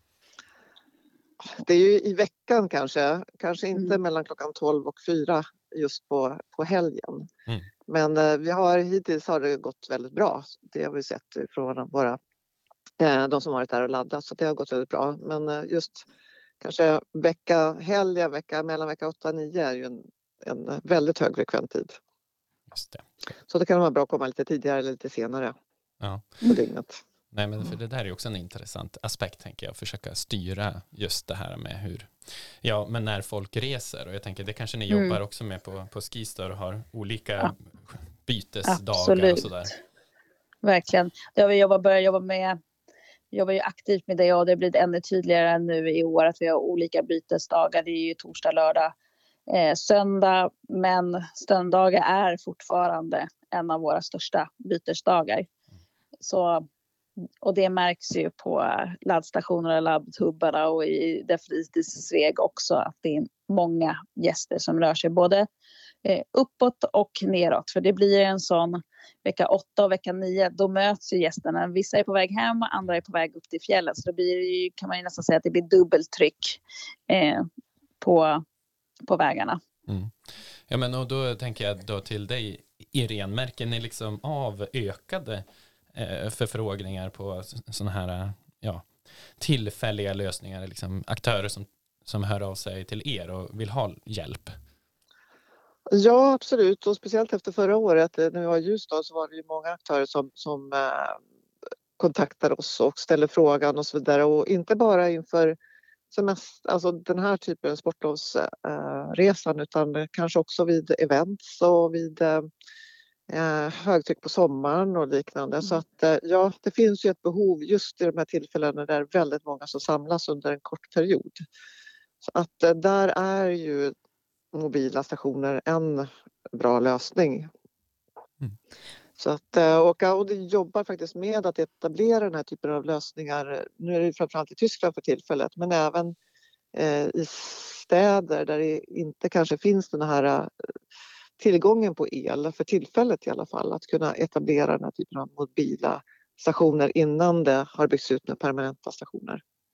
Det är ju i veckan kanske, kanske inte mm. mellan klockan 12 och 4 just på, på helgen. Mm. Men eh, vi har, hittills har det gått väldigt bra. Det har vi sett från våra, eh, de som varit där och laddat så det har gått väldigt bra. Men eh, just kanske vecka, helgen, vecka mellan vecka 8 och 9 är ju en, en väldigt högfrekvent tid. Just det. Så det kan vara bra att komma lite tidigare eller lite senare ja. på dygnet. Nej, men för det där är också en intressant aspekt, tänker jag, försöka styra just det här med hur, ja, men när folk reser och jag tänker det kanske ni mm. jobbar också med på, på Skistar och har olika ja. bytesdagar Absolut. och sådär. Verkligen. Det har vi jobbat, börjat jobba med jobbar ju aktivt med det och det har blivit ännu tydligare nu i år att vi har olika bytesdagar. Det är ju torsdag, lördag, eh, söndag, men söndagar är fortfarande en av våra största bytesdagar. Så, och det märks ju på laddstationerna, och laddhubbarna och i definitivt i Sveg också att det är många gäster som rör sig både eh, uppåt och neråt. För det blir en sån vecka 8 och vecka 9, då möts ju gästerna. Vissa är på väg hem, andra är på väg upp till fjällen. Så då blir, kan man ju nästan säga att det blir dubbeltryck eh, på på vägarna. Mm. Ja, men och då tänker jag då till dig, Irene, märker ni liksom av ökade eh, förfrågningar på sådana här ja, tillfälliga lösningar, liksom aktörer som, som hör av sig till er och vill ha hjälp? Ja, absolut. Och speciellt efter förra året eh, när vi var i Ljusdal så var det ju många aktörer som, som eh, kontaktar oss och ställer frågan och så vidare. Och inte bara inför semester, alltså den här typen av sportlovsresan utan kanske också vid events och vid eh, högtryck på sommaren och liknande. Mm. Så att eh, ja, det finns ju ett behov just i de här tillfällena där det är väldigt många som samlas under en kort period. Så att eh, där är ju mobila stationer en bra lösning. Mm. Så att, eh, och Audi jobbar faktiskt med att etablera den här typen av lösningar. Nu är det framförallt i Tyskland för tillfället men även eh, i städer där det inte kanske finns den här eh, tillgången på el, för tillfället i alla fall, att kunna etablera den här typen av mobila stationer innan det har byggts ut med permanenta stationer.